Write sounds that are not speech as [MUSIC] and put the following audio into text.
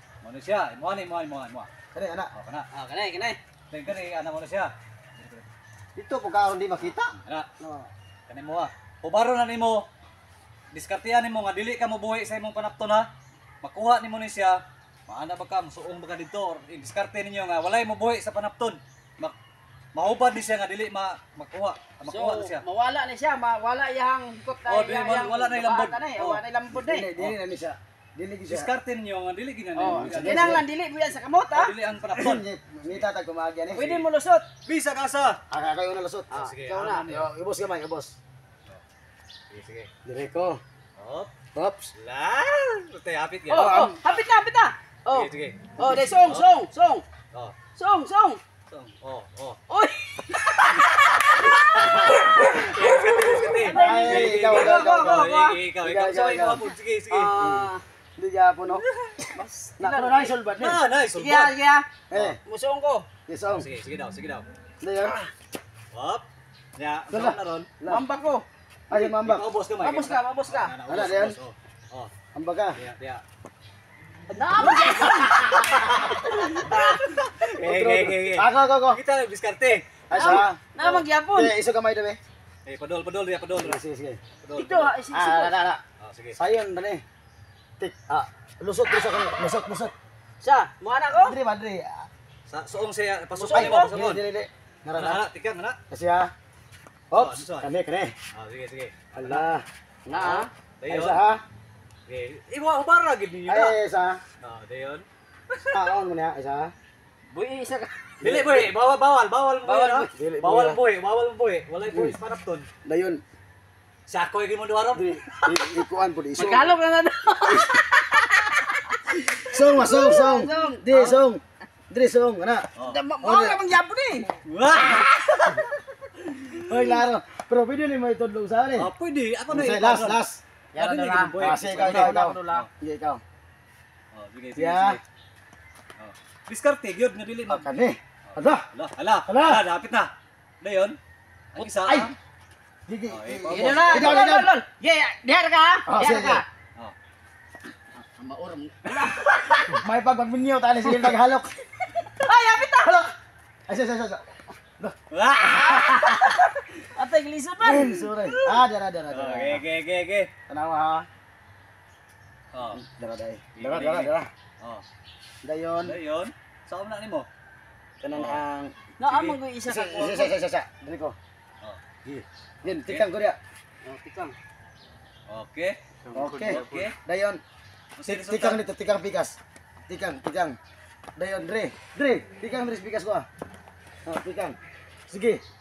Mo na siya. Mo ni mo ni mo mo. Kani ana. Oh kana. Ah, kanay, kanay. Then kani ana mo na siya. Dito po karon di makita. Ana. No. Kani mo ah. Ubaro na nimo. Diskartehan nimo nga dili ka mo buhi sa imong panapton ha. Makuha nimo ni siya. Maana ba ka musuong ba ka dito? or I-diskarte ninyo nga walay mo buhi sa panapton. Mak mahubad ni siya nga dili ma makuha. Makuha na siya. So, mawala ni siya, mawala iyang hukot Oh, dili man- wala na ilambod. Oh. Oh. Wala na ilambod eh. dili na ni siya. Dili siya. Diskarte ninyo nga dili ginan. Oh, Dili- kinahanglan dili buyan sa kamot ha. dili ang panapton. [LAUGHS] Ngita ta kumagyan eh. Pwede mo lusot. Bisa ka sa. Aga kayo na lasot. Ah, sige, ikaw na. Yo, ibos gamay, ibos. Sige sige. Dire ko. Hop. Oops. La. Tay hapit Oh, gyud. oh, hapit na, hapit na. Oh. Sige sige. Oh, dai song, song, song. Oh. Song, song. Oh, oh. Oy. Ay, ikaw, ikaw, ikaw, ikaw. Ikaw, ikaw, ikaw. Ikaw, So, ikaw. ikaw po. Sige, sige. Ah, Hindi gyapon no. Na pero na isulbad ni. Ah, nice. sige, ah, sige. ah. Eh, Musong ko. isong. Sige, sige daw, sige daw. Dayon. Hop. Ya, saan na ron? Mamba ko. Ay, mamba. Ikaw, boss ka, Mike. Mabos ka, mabos ka. Ano, Wala, boss, Leon. boss, oh. Oh, Amba ka. diya, diya. Okay, okay, okay. Ako, ako, ako. Kita na, diskarte. Ay, sa. Naamo gyapon. Eh, iso gamay daw eh. Padol, padol, diya, padol. Sige, sige. Padol. Ito, ah, isisi Ah, na, na, na. Ah, sige. Sayon dani. Tik. Ah, lusot lusot kami. Lusot lusot. Sa, mo anak ko. Madri. Ah, Sa suong siya, pasok Ay, niyo, oh. pasok Dili, dili. Nara, Nara, nara, tikang, nara. Kasi ha. Oh, Oops, susunod. kani, kani. Ah, sige, sige. Allah. Na. ah. Ay, Dayon. isa ha. Okay. Iwa, ubara lagi ninyo na. Ay, isa. Ah, dayon. Ah, on mo niya, isa. Buhi isa ka. Dili boy, bawal bawal bawal Bawal, bawal. Dili, Bawal buya. boy, bawal boy. Walay boy sa panapton. Dayon. Sa ako yung mo i- ikuan po di. Song, Magkalog na na. [LAUGHS] song, ma, song. Di, song. Diri, song, ana. Mo na mang eh. Wah! Hoy, laro. Pero pwede ni mo itudlong sa ani. Ah, pwede. Ako na last, last. Yan Ano na na na. boy? Ah, sige, ikaw, ikaw, ikaw. Padula. Sige, ikaw. Oh, sige, sige. Yeah. sige. Oh. Diskarte gyud nga dili Ah, mag. kani. Ada. Ala, ala. Ala. Ala, dapit na. Dayon. Ang isa. Ay. ah. Gigi. Oh, eh, Ito na. Ikaw, Lol, ikaw. lol, lol. Yeah, diha ka. Ah, sige. ka. Oh. Mauram. [LAUGHS] May pagpagminyo tali sige naghalok. Ay, apit na. Halok. Ay, sa, sa, sa, sa. Wah! Atay gilisod man. Ay, sorry. Ah, dara, dara, dara. Okay, okay, okay, okay. Tanawa ha. Oh. Dara, dara. Dara, dara, dara. Oh. Dayon. Dayon. Sa na nimo. Kanang ang Naamang ko isa isa ka isa isa isa isa. Dili ko. Oh. Yan, tikang ko dia. Oh, tikang. Okay. Okay. Okay. Dayon. Sige, Tikang dito, tikang pikas. Tikang, tikang. Dayon, Dre. Dre, tikang Dre pikas ko ah. Oh, tikang. Sige.